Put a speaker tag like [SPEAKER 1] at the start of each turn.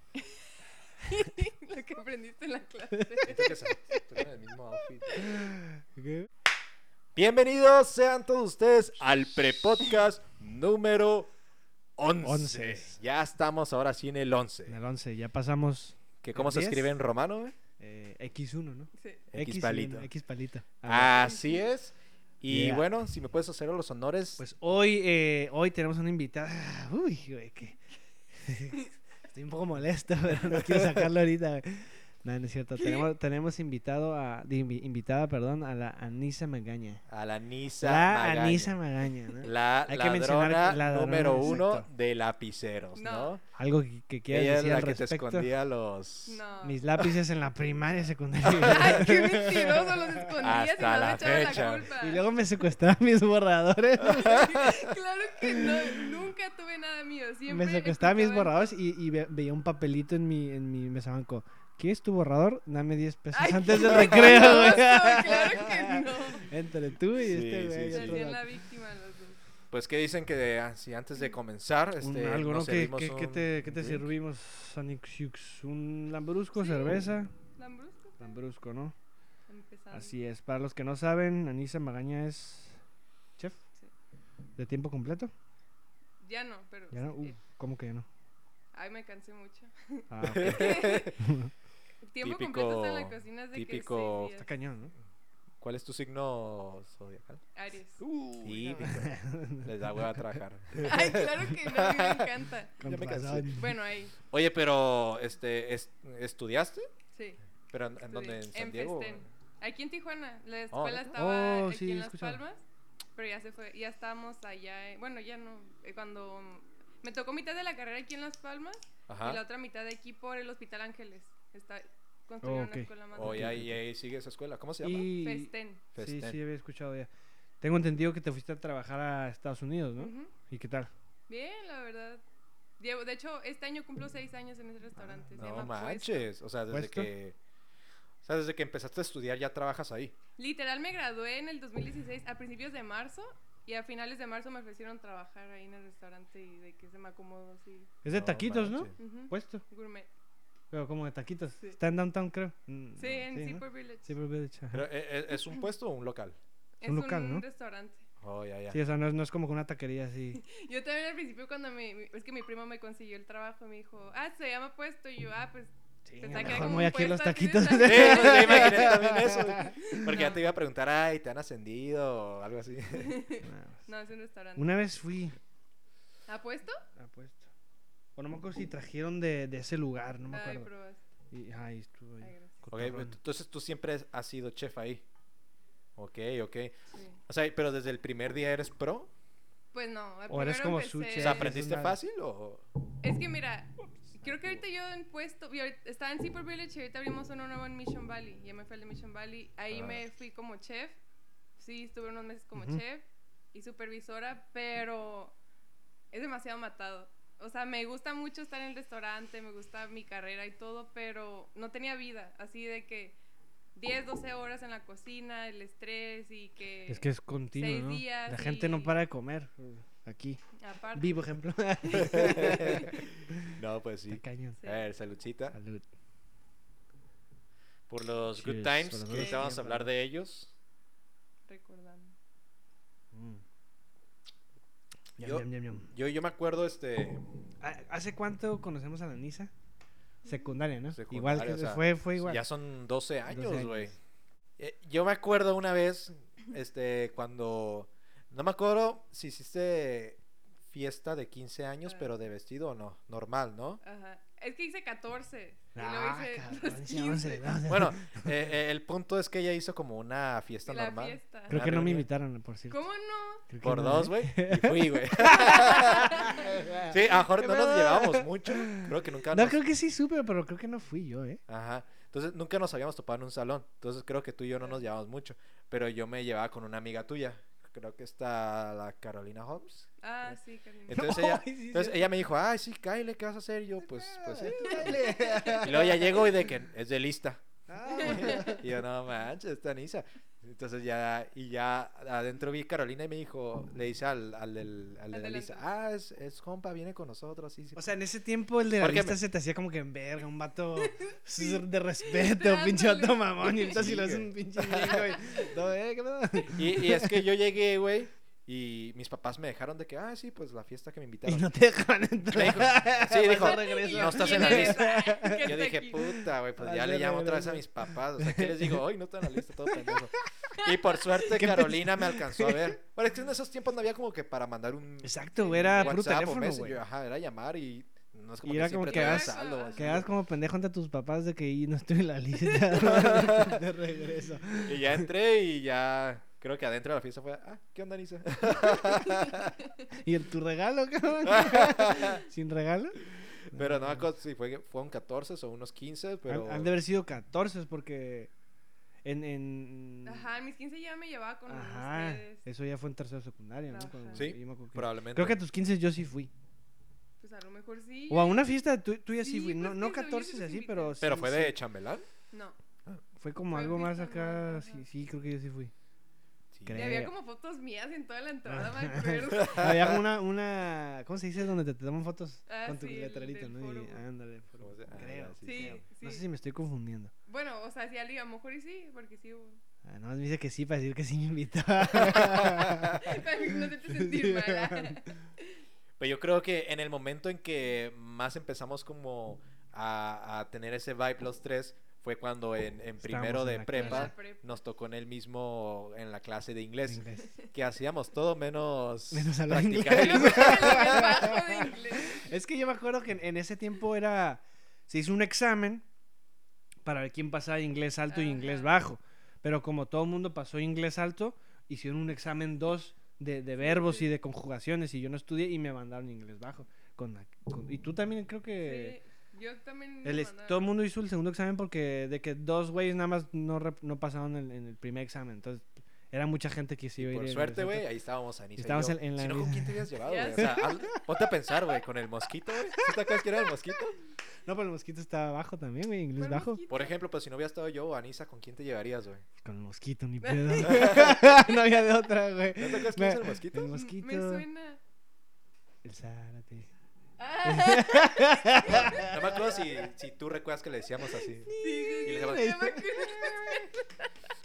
[SPEAKER 1] Lo que aprendiste en la clase.
[SPEAKER 2] Siento que se- estoy con el mismo outfit.
[SPEAKER 3] ¿Qué?
[SPEAKER 2] Bienvenidos sean todos ustedes al prepodcast número 11.
[SPEAKER 3] Once.
[SPEAKER 2] Ya estamos ahora sí en el 11.
[SPEAKER 3] En el 11 ya pasamos
[SPEAKER 2] ¿Que ¿Cómo se
[SPEAKER 3] ¿Diez?
[SPEAKER 2] escribe en romano? güey?
[SPEAKER 3] eh, X1, ¿no?
[SPEAKER 1] Sí.
[SPEAKER 2] X palito. Ah.
[SPEAKER 3] X palito. A ver,
[SPEAKER 2] Así es. Y
[SPEAKER 3] Ah, Yeah.
[SPEAKER 2] bueno, si me puedes hacer los honores.
[SPEAKER 3] Pues hoy, eh, hoy tenemos una invitada. Uy, güey, que... Estoy un poco molesto, pero no quiero sacarlo ahorita. güey. No, no es cierto. Tenemos, tenemos invitado a, de invi- invitada, perdón, a la Anisa Magaña.
[SPEAKER 2] a la Nisa.
[SPEAKER 3] La
[SPEAKER 2] Magaña.
[SPEAKER 3] Anisa Magaña, ¿no?
[SPEAKER 2] La
[SPEAKER 3] Hay que mencionar
[SPEAKER 2] ladrona
[SPEAKER 3] que- ladrona,
[SPEAKER 2] número uno
[SPEAKER 3] exacto.
[SPEAKER 2] de lapiceros, ¿no?
[SPEAKER 1] No.
[SPEAKER 3] Algo que, que quieras
[SPEAKER 2] Ella es
[SPEAKER 3] decir
[SPEAKER 2] la
[SPEAKER 3] al
[SPEAKER 2] que te
[SPEAKER 3] respecto.
[SPEAKER 2] escondía los.
[SPEAKER 1] No.
[SPEAKER 3] Mis lápices en la primaria, secundaria.
[SPEAKER 1] Ay, qué mentiroso, los escondías
[SPEAKER 2] Hasta
[SPEAKER 1] y no
[SPEAKER 2] la
[SPEAKER 1] me echaron
[SPEAKER 2] fecha.
[SPEAKER 1] la culpa.
[SPEAKER 3] y luego me secuestraban mis borradores.
[SPEAKER 1] Ah, claro que no, nunca tuve nada mío. Siempre
[SPEAKER 3] me secuestraban mis
[SPEAKER 1] escuchaban-
[SPEAKER 3] borradores y, y ve- veía un papelito en mi, en mi mesabanco. ¿Quieres tu borrador? Dame 10 pesos
[SPEAKER 1] Ay,
[SPEAKER 3] antes del
[SPEAKER 1] qué
[SPEAKER 3] recreo, güey.
[SPEAKER 1] mentiroso, Claro que no.
[SPEAKER 3] Entre tú y
[SPEAKER 2] Sí,
[SPEAKER 3] este güey.
[SPEAKER 2] sí,
[SPEAKER 3] otro
[SPEAKER 2] sí.
[SPEAKER 1] Se hacían
[SPEAKER 3] vato.
[SPEAKER 1] la víctima los dos.
[SPEAKER 2] Pues que dicen que de- ah, si antes de comenzar. Este,
[SPEAKER 3] Un- algo, ¿no?
[SPEAKER 2] nos
[SPEAKER 3] ¿Qué,
[SPEAKER 2] servimos
[SPEAKER 3] qué- qué
[SPEAKER 2] un
[SPEAKER 3] te, qué te
[SPEAKER 2] drink.
[SPEAKER 3] servimos, Sonic Six? ¿Un lambrusco,
[SPEAKER 1] Sí.
[SPEAKER 3] cerveza?
[SPEAKER 1] Lambrusco,
[SPEAKER 3] Lambrusco, ¿no?
[SPEAKER 1] empezando.
[SPEAKER 3] Así es. Para los que no saben, Anisa Magaña es chef
[SPEAKER 1] Sí.
[SPEAKER 3] de tiempo completo.
[SPEAKER 1] Ya no, pero.
[SPEAKER 3] ¿Ya no?
[SPEAKER 1] sí,
[SPEAKER 3] Uh,
[SPEAKER 1] eh,
[SPEAKER 3] ¿Cómo que ya no?
[SPEAKER 1] Ay, me cansé mucho.
[SPEAKER 3] Ah, ok.
[SPEAKER 1] Tiempo
[SPEAKER 2] Típico-
[SPEAKER 1] completo está en la cocina es de
[SPEAKER 2] típico-
[SPEAKER 1] que seis
[SPEAKER 3] Está
[SPEAKER 1] días.
[SPEAKER 3] cañón, ¿no?
[SPEAKER 2] ¿Cuál es tu signo zodiacal?
[SPEAKER 1] Aries.
[SPEAKER 2] Típico. Les da hueva a trabajar.
[SPEAKER 1] Ay, claro que no, a mí me encanta.
[SPEAKER 3] Con
[SPEAKER 2] Ya me cansé.
[SPEAKER 3] razón.
[SPEAKER 1] Bueno, ahí,
[SPEAKER 2] Oye, pero este, es- ¿estudiaste?
[SPEAKER 1] sí.
[SPEAKER 2] ¿Pero en, en
[SPEAKER 1] estudié.
[SPEAKER 2] dónde? ¿En San Diego?
[SPEAKER 1] Festén. Aquí en Tijuana. La
[SPEAKER 2] Oh,
[SPEAKER 1] escuela
[SPEAKER 2] ¿neta?
[SPEAKER 1] estaba
[SPEAKER 3] Oh,
[SPEAKER 1] aquí
[SPEAKER 3] sí, he
[SPEAKER 1] en Las
[SPEAKER 3] escuchado.
[SPEAKER 1] Palmas, pero ya se fue. Ya estábamos allá. eh, Bueno, ya no. eh, Cuando mm, me tocó mitad de la carrera aquí en Las Palmas y la
[SPEAKER 2] Ajá.
[SPEAKER 1] otra mitad de aquí por el Hospital Ángeles. Está construyendo
[SPEAKER 3] ok.
[SPEAKER 1] una escuela más.
[SPEAKER 2] Oye,
[SPEAKER 1] grande.
[SPEAKER 2] Oh, ahí, ahí sigue esa escuela. ¿Cómo se llama?
[SPEAKER 3] Y...
[SPEAKER 1] Festén.
[SPEAKER 3] Sí,
[SPEAKER 2] Festén.
[SPEAKER 3] sí, había escuchado ya. Tengo entendido que te fuiste a trabajar a Estados Unidos, ¿no?
[SPEAKER 1] Ujú.
[SPEAKER 3] ¿Y qué tal?
[SPEAKER 1] Bien, la verdad. Llevo- de hecho, este año cumplo seis años en ese restaurante. se
[SPEAKER 2] No
[SPEAKER 1] llama Pues. Puesto.
[SPEAKER 2] manches, o sea, desde
[SPEAKER 3] ¿Puesto?
[SPEAKER 2] que o sea, desde que empezaste a estudiar ya trabajas ahí.
[SPEAKER 1] Literal me gradué en el 2016 a principios de marzo y a finales de marzo me ofrecieron trabajar ahí en el restaurante y de que se me acomodó así.
[SPEAKER 3] Es de
[SPEAKER 2] No
[SPEAKER 3] taquitos,
[SPEAKER 2] manches.
[SPEAKER 1] Ujú.
[SPEAKER 3] ¿no? Puesto.
[SPEAKER 1] Gourmet.
[SPEAKER 3] Pero como de taquitos.
[SPEAKER 1] Sí.
[SPEAKER 3] Está en downtown, creo. Mm,
[SPEAKER 1] Sí, en Super Village.
[SPEAKER 3] Sí, pero Village. ajá.
[SPEAKER 2] Pero, ¿e- e- ¿Es un puesto o un local?
[SPEAKER 1] es
[SPEAKER 3] un
[SPEAKER 1] un
[SPEAKER 3] local, ¿no?
[SPEAKER 1] restaurante.
[SPEAKER 2] Oh, ya, ya.
[SPEAKER 3] Sí, o sea, no es, no es como que una taquería así.
[SPEAKER 1] Yo también al principio cuando me... mi- Es que mi primo me consiguió el trabajo, me dijo, ah, se llama puesto. Y yo, ah, pues...
[SPEAKER 3] Sí,
[SPEAKER 1] Pensaba
[SPEAKER 3] a lo
[SPEAKER 1] que era
[SPEAKER 3] mejor
[SPEAKER 1] como
[SPEAKER 3] me voy
[SPEAKER 1] un
[SPEAKER 3] aquí a los
[SPEAKER 1] puesto así de
[SPEAKER 3] taquitos.
[SPEAKER 1] tacos.
[SPEAKER 2] Sí, pues, yo imaginé también eso. güey. Porque ya
[SPEAKER 1] No.
[SPEAKER 2] te iba a preguntar, ay, ¿te han ascendido o algo así?
[SPEAKER 1] No, es un restaurante.
[SPEAKER 3] Una vez fui
[SPEAKER 1] ¿A puesto?
[SPEAKER 3] a puesto. O no me acuerdo si trajeron de, de ese lugar, no me
[SPEAKER 1] Ay,
[SPEAKER 3] acuerdo.
[SPEAKER 1] probas.
[SPEAKER 3] Y, ay, estuvo
[SPEAKER 1] Ay,
[SPEAKER 3] ahí.
[SPEAKER 1] gracias.
[SPEAKER 2] Ok, pues,
[SPEAKER 3] cotorrón.
[SPEAKER 2] entonces tú siempre has sido chef ahí. Ok, ok.
[SPEAKER 1] Sí.
[SPEAKER 2] O sea, pero desde el primer día eres pro.
[SPEAKER 1] Pues no.
[SPEAKER 3] O eres
[SPEAKER 1] primero
[SPEAKER 3] como
[SPEAKER 1] empecé-
[SPEAKER 3] su
[SPEAKER 2] O
[SPEAKER 3] chef.
[SPEAKER 2] sea,
[SPEAKER 3] Eh, es
[SPEAKER 2] ¿aprendiste
[SPEAKER 3] una-
[SPEAKER 2] fácil o...?
[SPEAKER 1] Es que mira, creo que ahorita yo en puesto, y ahorita- estaba en Super Village y ahorita abrimos uno nuevo en Mission Valley. Ya me fui al de Mission Valley. Ahí
[SPEAKER 2] Ah.
[SPEAKER 1] me fui como chef. Sí, estuve unos meses como
[SPEAKER 3] Ujú.
[SPEAKER 1] chef y supervisora, pero es demasiado matado. O sea, me gusta mucho estar en el restaurante, me gusta mi carrera y todo, pero no tenía vida. Así de que 10, 12 horas en la cocina, el estrés y que...
[SPEAKER 3] Es que es continuo,
[SPEAKER 1] seis
[SPEAKER 3] ¿no?
[SPEAKER 1] días
[SPEAKER 3] La gente no
[SPEAKER 1] y-
[SPEAKER 3] para de comer. eh, Aquí.
[SPEAKER 1] aparte-
[SPEAKER 3] Vivo ejemplo.
[SPEAKER 2] no, pues sí.
[SPEAKER 3] Está cañón.
[SPEAKER 1] Sí.
[SPEAKER 2] A ver, saludcita.
[SPEAKER 3] Salud.
[SPEAKER 2] Por los
[SPEAKER 3] Cheers,
[SPEAKER 2] good
[SPEAKER 3] por
[SPEAKER 2] times,
[SPEAKER 3] los
[SPEAKER 2] que
[SPEAKER 1] good
[SPEAKER 2] ahorita vamos
[SPEAKER 3] times.
[SPEAKER 2] a hablar de ellos.
[SPEAKER 1] Recordando.
[SPEAKER 3] Mm. Yum,
[SPEAKER 2] Yo-
[SPEAKER 3] yum, yum, yum.
[SPEAKER 2] Yo, yo me acuerdo, este...
[SPEAKER 3] ¿Ha- ¿Hace cuánto conocemos a la Nisa? Secundaria, ¿no?
[SPEAKER 2] Secundaria,
[SPEAKER 3] igual que
[SPEAKER 2] o sea,
[SPEAKER 3] fue, fue igual.
[SPEAKER 2] Ya son 12 años,
[SPEAKER 3] años.
[SPEAKER 2] güey. Eh, Yo me acuerdo una vez, este, cuando... No me acuerdo si hiciste fiesta de 15 años,
[SPEAKER 1] Ah.
[SPEAKER 2] pero de vestido o no. Normal, ¿no?
[SPEAKER 1] Ajá. Es que hice 14. y luego
[SPEAKER 3] Ah,
[SPEAKER 1] hice
[SPEAKER 3] cabrón,
[SPEAKER 1] los
[SPEAKER 3] sí, once,
[SPEAKER 1] 15.
[SPEAKER 3] no, o sea,
[SPEAKER 2] Bueno, eh, eh, el punto es que ella hizo como una fiesta
[SPEAKER 1] La
[SPEAKER 2] normal.
[SPEAKER 1] fiesta.
[SPEAKER 3] creo
[SPEAKER 2] una
[SPEAKER 3] que no me
[SPEAKER 2] reunión.
[SPEAKER 3] invitaron, por cierto.
[SPEAKER 1] ¿Cómo no?
[SPEAKER 3] Creo que
[SPEAKER 2] Por
[SPEAKER 3] no,
[SPEAKER 2] dos,
[SPEAKER 3] ¿eh?
[SPEAKER 2] güey. Y fui, güey. sí, a lo mejor no nos llevábamos mucho. Creo que nunca
[SPEAKER 3] No,
[SPEAKER 2] nos-
[SPEAKER 3] creo que sí supe, pero creo que no fui yo, ¿eh?
[SPEAKER 2] Ajá. Entonces nunca nos habíamos topado en un salón. Entonces creo que tú y yo no nos llevábamos mucho. Pero yo me llevaba con una amiga tuya. Creo que está la Carolina Hobbs.
[SPEAKER 1] Ah, sí, Carolina.
[SPEAKER 2] Entonces ella,
[SPEAKER 3] Ay, sí,
[SPEAKER 2] entonces
[SPEAKER 3] sí. Ah,
[SPEAKER 2] ella me dijo, ay, sí, Kyle, ¿qué vas a hacer? Y yo, pues, pues sí, tú dale". Y luego ya llegó y de que es de lista.
[SPEAKER 3] Ah, bueno.
[SPEAKER 2] Y yo, no manches, esta Nisa. Entonces ya, y ya adentro vi Carolina y me dijo, le dice al, al, del, al de
[SPEAKER 1] Al
[SPEAKER 2] la
[SPEAKER 1] del
[SPEAKER 2] lista,
[SPEAKER 1] antro.
[SPEAKER 2] ah, es, es compa, viene con nosotros, sí, sí.
[SPEAKER 3] O sea, en ese tiempo el de la
[SPEAKER 2] Porque
[SPEAKER 3] lista
[SPEAKER 2] me-
[SPEAKER 3] se te hacía como que en verga, un vato de respeto, pinche
[SPEAKER 1] Ándale.
[SPEAKER 3] vato mamón. Y ahorita si
[SPEAKER 2] Sí,
[SPEAKER 3] lo hace
[SPEAKER 2] güey.
[SPEAKER 3] un pinche gringo y. No, eh, ¿qué pedo?
[SPEAKER 2] Y, y es que yo llegué, güey, y mis papás me dejaron de que, ah, sí, pues la fiesta que me
[SPEAKER 3] Y
[SPEAKER 2] invitaron.
[SPEAKER 3] no te dejaban entrar.
[SPEAKER 2] Me dijo- sí,
[SPEAKER 3] Vas
[SPEAKER 2] dijo,
[SPEAKER 3] a regresar.
[SPEAKER 2] no estás en la
[SPEAKER 1] ¿Quién
[SPEAKER 2] lista.
[SPEAKER 1] eres? Ay, ¿qué
[SPEAKER 3] Este
[SPEAKER 2] Yo
[SPEAKER 1] es
[SPEAKER 2] dije,
[SPEAKER 1] aquí?
[SPEAKER 2] puta, güey, pues
[SPEAKER 3] Ah,
[SPEAKER 2] ya le
[SPEAKER 3] ya
[SPEAKER 2] llamo otra vez a mis
[SPEAKER 3] regresó.
[SPEAKER 2] papás. O sea, ¿qué les digo? Hoy no están en la lista, todo pendejo. Y por suerte Carolina me alcanzó a ver. Bueno, es que en esos tiempos no había como que para mandar un
[SPEAKER 3] Exacto, güey, era puro
[SPEAKER 2] WhatsApp o
[SPEAKER 3] teléfono,
[SPEAKER 2] Messenger.
[SPEAKER 3] güey.
[SPEAKER 2] Ajá, era llamar y no es como
[SPEAKER 3] Y
[SPEAKER 2] que
[SPEAKER 3] era como
[SPEAKER 2] siempre
[SPEAKER 3] que
[SPEAKER 2] tengas
[SPEAKER 1] hagas-
[SPEAKER 2] saldo, así,
[SPEAKER 3] Quedabas
[SPEAKER 2] güey.
[SPEAKER 3] como pendejo ante tus papás de que "Y no estoy en la lista. de regreso.
[SPEAKER 2] Y ya entré y ya creo que adentro de la fiesta fue, ah, ¿qué onda, Nisa?
[SPEAKER 3] ¿Y el tu regalo, cabrón? ¿Sin regalo?
[SPEAKER 2] Pero no, me acuerdo si fue, fue un 14 o unos 15, pero...
[SPEAKER 3] Han, han de haber sido 14 porque en... en...
[SPEAKER 1] Ajá, en mis 15 ya me llevaba con
[SPEAKER 3] Ajá,
[SPEAKER 1] ustedes.
[SPEAKER 3] Eso ya fue en tercero de secundaria, ¿no? Cuando-
[SPEAKER 1] Ajá.
[SPEAKER 2] Sí,
[SPEAKER 3] yo me acuerdo que-
[SPEAKER 2] Probablemente.
[SPEAKER 3] Creo que a tus 15 yo sí fui.
[SPEAKER 1] Pues a lo mejor sí.
[SPEAKER 3] O a una fiesta tu- tuya sí,
[SPEAKER 1] Sí,
[SPEAKER 3] fui. No,
[SPEAKER 1] pues,
[SPEAKER 3] no
[SPEAKER 1] que según yo
[SPEAKER 3] 14
[SPEAKER 1] sí los
[SPEAKER 3] así,
[SPEAKER 1] invité.
[SPEAKER 3] pero...
[SPEAKER 2] Pero
[SPEAKER 3] sí-
[SPEAKER 2] fue
[SPEAKER 3] sí.
[SPEAKER 2] de chambelán.
[SPEAKER 1] No.
[SPEAKER 3] Fue como
[SPEAKER 1] Fue
[SPEAKER 3] algo más
[SPEAKER 1] fiesta,
[SPEAKER 3] acá...
[SPEAKER 1] ajá.
[SPEAKER 3] Sí, sí, creo que yo sí fui.
[SPEAKER 2] Sí.
[SPEAKER 3] Creo.
[SPEAKER 1] Y
[SPEAKER 3] Eh.
[SPEAKER 1] había como fotos mías en toda la entrada, me acuerdo.
[SPEAKER 3] Había como una, una... ¿Cómo se dice? Donde te, te toman fotos
[SPEAKER 1] Ah,
[SPEAKER 3] con tu
[SPEAKER 1] sí, el
[SPEAKER 3] letrerito,
[SPEAKER 1] del
[SPEAKER 3] ¿no?
[SPEAKER 1] foro,
[SPEAKER 3] Y
[SPEAKER 1] güey.
[SPEAKER 3] ándale. foro.
[SPEAKER 2] Como se- ah,
[SPEAKER 3] Creo.
[SPEAKER 2] sí,
[SPEAKER 1] Sí,
[SPEAKER 3] creo.
[SPEAKER 1] sí.
[SPEAKER 3] No sé si me estoy confundiendo.
[SPEAKER 1] Bueno, o sea, si alguien a lo mejor y sí, porque sí hubo.
[SPEAKER 3] Ah, nomás me dice que sí para decir que sí me invitaba.
[SPEAKER 1] Para no te ah. sentir mala.
[SPEAKER 2] Pero yo creo que en el momento en que más empezamos como a, a tener ese vibe los tres fue cuando en, en primero
[SPEAKER 3] Oh, Estábamos en
[SPEAKER 2] de
[SPEAKER 3] la
[SPEAKER 2] prepa
[SPEAKER 1] clase. Prepa.
[SPEAKER 2] nos tocó en el mismo en la clase de inglés,
[SPEAKER 3] Inglés.
[SPEAKER 2] que hacíamos todo menos,
[SPEAKER 3] Menos hablar inglés.
[SPEAKER 2] practicar
[SPEAKER 1] Yo creo que el nivel bajo de inglés.
[SPEAKER 3] Es que yo me acuerdo que en, en ese tiempo era. Se hizo un examen para ver quién pasaba inglés alto y inglés
[SPEAKER 1] Ajá.
[SPEAKER 3] bajo. Pero como todo el mundo pasó inglés alto, hicieron un examen dos de, de verbos y de conjugaciones. Y yo no estudié y me mandaron inglés bajo. Con, la- con- y tú también creo que.
[SPEAKER 1] Sí, yo también. me
[SPEAKER 3] el es-
[SPEAKER 1] mandaron.
[SPEAKER 3] todo el mundo hizo el segundo examen porque de que dos güeyes nada más no, rep- no pasaron en, en el primer examen. Entonces era mucha gente que se iba a ir.
[SPEAKER 2] Por
[SPEAKER 3] de
[SPEAKER 2] suerte,
[SPEAKER 3] inglés alto.
[SPEAKER 2] güey, ahí estábamos Anisa y
[SPEAKER 3] Estábamos
[SPEAKER 2] yo.
[SPEAKER 3] en- en la
[SPEAKER 2] Si no, ¿con
[SPEAKER 3] misma-
[SPEAKER 2] quién te habías llevado,
[SPEAKER 1] Ya
[SPEAKER 2] güey? O sea, al- ponte a pensar, güey, con el mosquito, güey. ¿Sí te acuerdas que era el mosquito?
[SPEAKER 3] No, pero el mosquito estaba bajo también, güey. Inglés
[SPEAKER 1] ¿Cuál
[SPEAKER 3] bajo.
[SPEAKER 1] mosquito?
[SPEAKER 2] Por ejemplo, pues si no hubiera estado yo o Anisa, ¿con quién te llevarías, güey?
[SPEAKER 3] Con el mosquito, ni pedo. no había de otra, güey.
[SPEAKER 2] ¿No te acuerdas quién
[SPEAKER 3] Me-
[SPEAKER 2] es el mosquito?
[SPEAKER 3] El
[SPEAKER 1] M-
[SPEAKER 3] mosquito.
[SPEAKER 1] Mm, Me suena.
[SPEAKER 3] El zárate.
[SPEAKER 1] Ah,
[SPEAKER 2] No me acuerdo si, si tú recuerdas que le decíamos así.
[SPEAKER 1] sí, sí,
[SPEAKER 2] Y le
[SPEAKER 1] sí,
[SPEAKER 2] daba-
[SPEAKER 1] me acuerdo.